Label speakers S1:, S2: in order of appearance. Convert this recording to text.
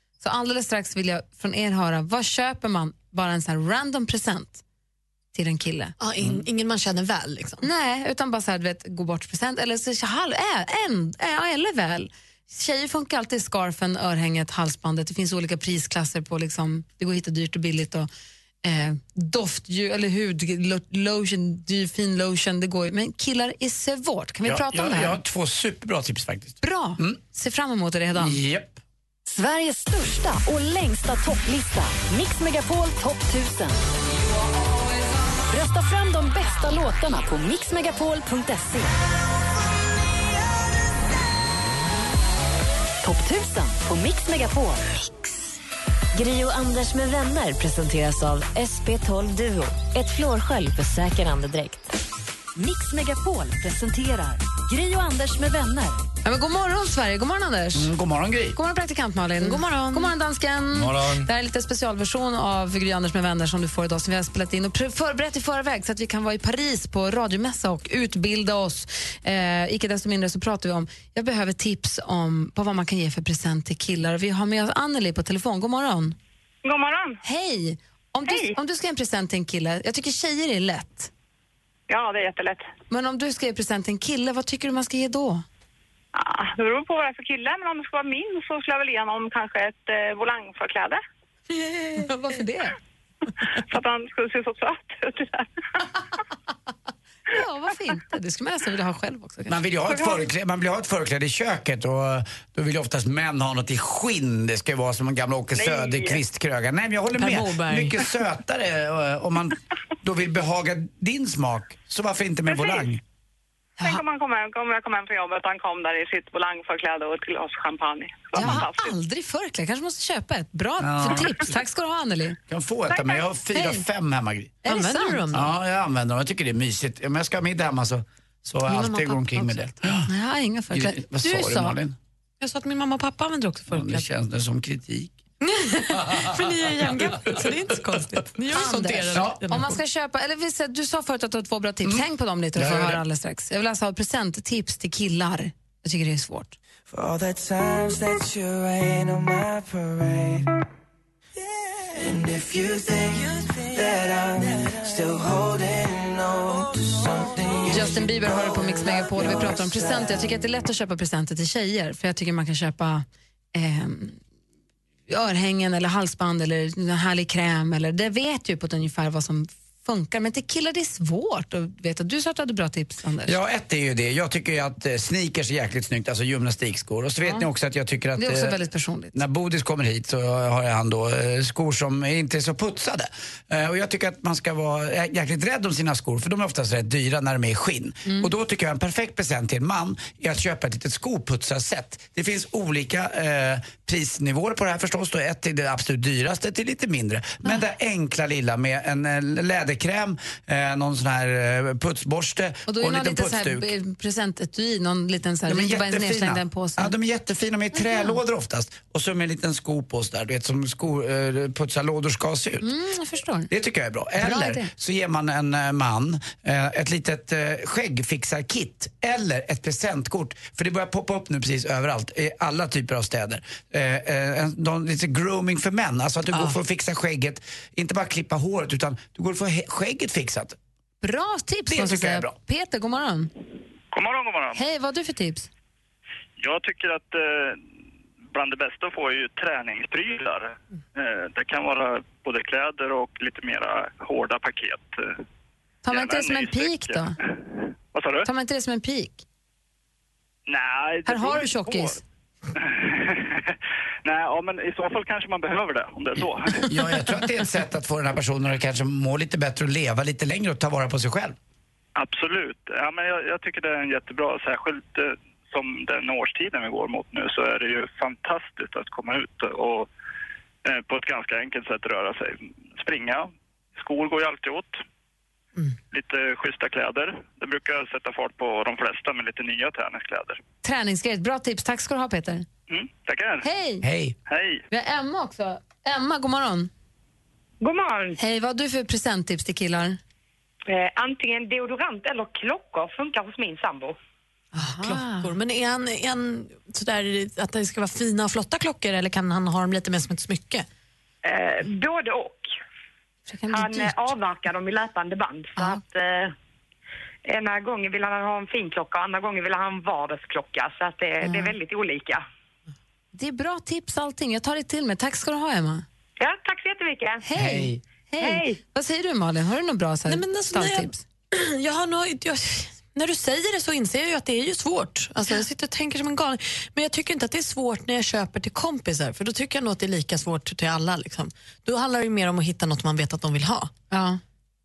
S1: Så alldeles strax vill jag från er höra, vad köper man bara en sån här random present till en kille?
S2: Ja, in, ingen man känner väl. Liksom.
S1: Nej, utan bara så här, du vet, gå bort present eller så, så halv, äh, en, äh, eller väl. Tjejer funkar alltid scarfen, örhänget, halsbandet. Det finns olika prisklasser på liksom, det går att hitta dyrt och billigt och eh, doft eller hud, lo- lotion, dyr, fin lotion, det går ju. Men killar är svårt. Kan vi prata om det här?
S3: Jag har två superbra tips faktiskt.
S1: Bra. Se fram emot det
S3: Mm.
S1: redan.
S3: Japp.
S4: Sveriges största och längsta topplista. Mix Megapol topp 1000. Rösta fram de bästa låtarna på mixmegapol.se. Topp 1000 på Mix Megapol. Gri och Anders med vänner presenteras av SP12 Duo. Ett flårskölj för säker andedräkt. Mix Megapol presenterar Gri och Anders med vänner.
S1: Ja, men god morgon Sverige, god morgon Anders.
S3: Mm, god morgon Gry.
S1: God morgon praktikant Malin. God morgon. Mm. God morgon dansken.
S5: morgon.
S1: Det här är lite specialversion av Gry Anders med vänner som du får idag som vi har spelat in och pre- förberett i förväg så att vi kan vara i Paris på radiomässa och utbilda oss. Eh, icke desto mindre så pratar vi om, jag behöver tips om på vad man kan ge för present till killar. Vi har med oss Anneli på telefon. God morgon.
S6: God morgon.
S1: Hej. Om du,
S6: Hej.
S1: om du ska ge en present till en kille, jag tycker tjejer är lätt,
S6: Ja, det är jättelätt.
S1: men om du ska ge present till en kille, vad tycker du man ska ge då?
S6: Ah, det beror på vad det är för kille, men om det ska vara min så skulle jag väl ge honom kanske ett eh, volangförkläde.
S1: Varför det?
S6: Så att han skulle se så söt ut. i det.
S1: Ja, varför inte? Det skulle man nästan vilja ha själv också. kanske.
S3: Man vill ju ha ett förkläde, man vill ha ett förkläde i köket och eh, då vill ju oftast män ha något i skinn. Det ska ju vara som en gamla Åke
S6: Nej.
S3: Söderqvist-kröga. Nej, men jag håller
S2: Per
S3: med.
S2: Morberg.
S3: Mycket sötare eh, om man då vill behaga din smak. Så varför inte med
S6: Precis.
S3: volang?
S6: Tänk om han kom hem, om jag kom hem från jobbet och han kom där i sitt volangförkläde och ett glas champagne. Det var
S1: Jag har
S6: fantastiskt.
S1: aldrig förkläde. kanske måste köpa ett. Bra
S3: Ja.
S1: för tips. Tack ska du ha, Anneli.
S3: Kan få ett av mig. Jag har fyra,
S1: Hej.
S3: fem hemma. Gry.
S1: Är det
S2: Använder du
S1: sant?
S2: dem då?
S3: Ja, jag använder dem. Jag tycker det är mysigt. Om jag ska ha middag hemma så, så har jag
S1: Min mamma
S3: alltid
S1: och
S3: går
S1: pappa
S3: omkring med
S1: också.
S3: det. Ja.
S1: Nej, jag har inga förkläden.
S3: Vad sa du, Malin?
S2: Jag sa att min mamma och pappa använder också
S3: Det
S2: förkläde.
S3: känns det som kritik.
S2: För ni är jämngamla, så det är inte så konstigt. Ni gör ju sånt i er
S3: Ja.
S2: generation.
S1: Om man ska köpa, eller vi säger, du sa förut att du har två bra
S2: Mm.
S1: tips. Tänk på dem lite och
S3: Jag
S1: få
S3: gör
S1: höra
S3: det.
S1: alldeles strax. Jag vill alltså ha presenttips till killar. Jag tycker det är svårt.
S5: For all the times that you rain on my parade. And if you think that I'm still holding on to something.
S1: Justin Bieber har det på Mix Megapol. Vi pratar om presenter. Jag tycker att det är lätt att köpa presenter till tjejer. För jag tycker man kan köpa ehm, örhängen eller halsband eller en härlig kräm. Eller, det vet ju på ett ungefär vad som funkar. Men till killar det är svårt att veta. Du sa att du hade bra tips, Anders.
S3: Ja, ett är ju det. Jag tycker ju att eh, sneakers är jäkligt snyggt, alltså gymnastikskor. Och så vet ni också att jag tycker att...
S1: Det är också
S3: eh,
S1: väldigt personligt.
S3: När Bodis kommer hit så har han då eh, skor som inte är så putsade. Eh, Och jag tycker att man ska vara jä- jäkligt rädd om sina skor för de är oftast rätt dyra när de är i skinn.
S1: Mm.
S3: Och då tycker jag en perfekt present till en man är att köpa ett litet skoputsarset. Det finns olika eh, prisnivåer på det här förstås. Då ett till det absolut dyraste till lite mindre.
S1: Ah.
S3: Men det enkla lilla med en eh, läderkräm, eh, någon sån här eh, putsborste
S1: Och
S3: och,
S1: då är det
S3: en
S1: någon
S3: liten
S1: liten så här
S3: putsduk.
S1: b- presentetui, någon liten så här, det är inte bara en nedslängd en påse.
S3: Ja, de är jättefina. De är i trälådor oftast. Och så med en liten sko på oss där, du vet som sko, eh, putsarlådor ska se ut.
S1: Mm, jag förstår.
S3: Det tycker jag är bra.
S1: idé.
S3: Eller så ger man en eh, man eh, ett litet eh, skäggfixarkit eller ett presentkort. För det börjar poppa upp nu precis överallt i alla typer av städer. Eh, eh, en- de, lite grooming för män, alltså att du går för att fixa skägget. Inte bara klippa håret utan du går för att få he- skägget fixat.
S1: Bra tips!
S3: Det
S1: måste
S3: tycker jag
S1: säga.
S3: är bra.
S1: Peter, god morgon.
S7: God morgon, god morgon.
S1: Hej, vad har du för tips?
S7: Jag tycker att eh, bland det bästa får ju träningsprylar.
S1: Mm.
S7: Eh, det kan vara både kläder och lite mera hårda paket. Eh,
S1: Tar man inte det
S7: gärna
S1: som en pik
S7: nystycke.
S1: då?
S7: Vad sa du?
S1: Tar man inte det som en pik?
S7: Nej, det
S1: Här har
S7: beror
S1: du
S7: ju på.
S1: tjockis.
S7: Nej, ja, men i så fall kanske man behöver det, om det är så.
S3: Ja, jag tror att det är ett sätt att få den här personen att kanske må lite bättre och leva lite längre och ta vara på sig själv.
S7: Absolut. Ja, men jag, jag tycker det är en jättebra, särskilt eh, som den årstiden vi går mot nu så är det ju fantastiskt att komma ut och eh, på ett ganska enkelt sätt röra sig. Springa, skor går ju alltid åt. Lite schyssta kläder. Det brukar jag sätta fart på de flesta med lite nya träningskläder.
S1: Träningsgrejer, bra tips. Tack ska du ha Peter.
S7: Mm, tackar!
S1: Hej!
S3: Hej!
S7: Hej.
S1: Vi har Emma också. Emma, god morgon.
S6: God morgon.
S1: Hej, vad har du för presenttips till killar?
S6: Eh, antingen deodorant eller klockor funkar hos min sambo.
S2: klockor. Men är han, är han sådär att det ska vara fina och flotta klockor eller kan han ha dem lite mer som ett smycke?
S6: Eh, både och.
S1: Det kan bli
S6: Han eh,
S1: dyrt.
S6: avverkar dem i löpande band. Så
S1: Ja.
S6: att, eh, ena gången vill han ha en fin klocka och andra gången vill han ha en vardagsklocka. Så att det, det är väldigt olika.
S1: Det är bra tips allting. Jag tar det till mig. Tack ska du ha Emma.
S6: Ja, tack så jättemycket.
S1: Hej!
S3: Hej.
S1: Hej.
S6: Hej.
S1: Vad säger du Malin? Har du något bra så här,
S2: Nej, men alltså, när jag-
S1: stalltips?
S2: Jag har nog, jag, när du säger det så inser jag ju att det är ju svårt. Alltså, jag sitter och tänker som en galning. Men jag tycker inte att det är svårt när jag köper till kompisar för då tycker jag nog att det är lika svårt till alla. Liksom. Då handlar det ju mer om att hitta något man vet att de vill ha.
S1: Ja.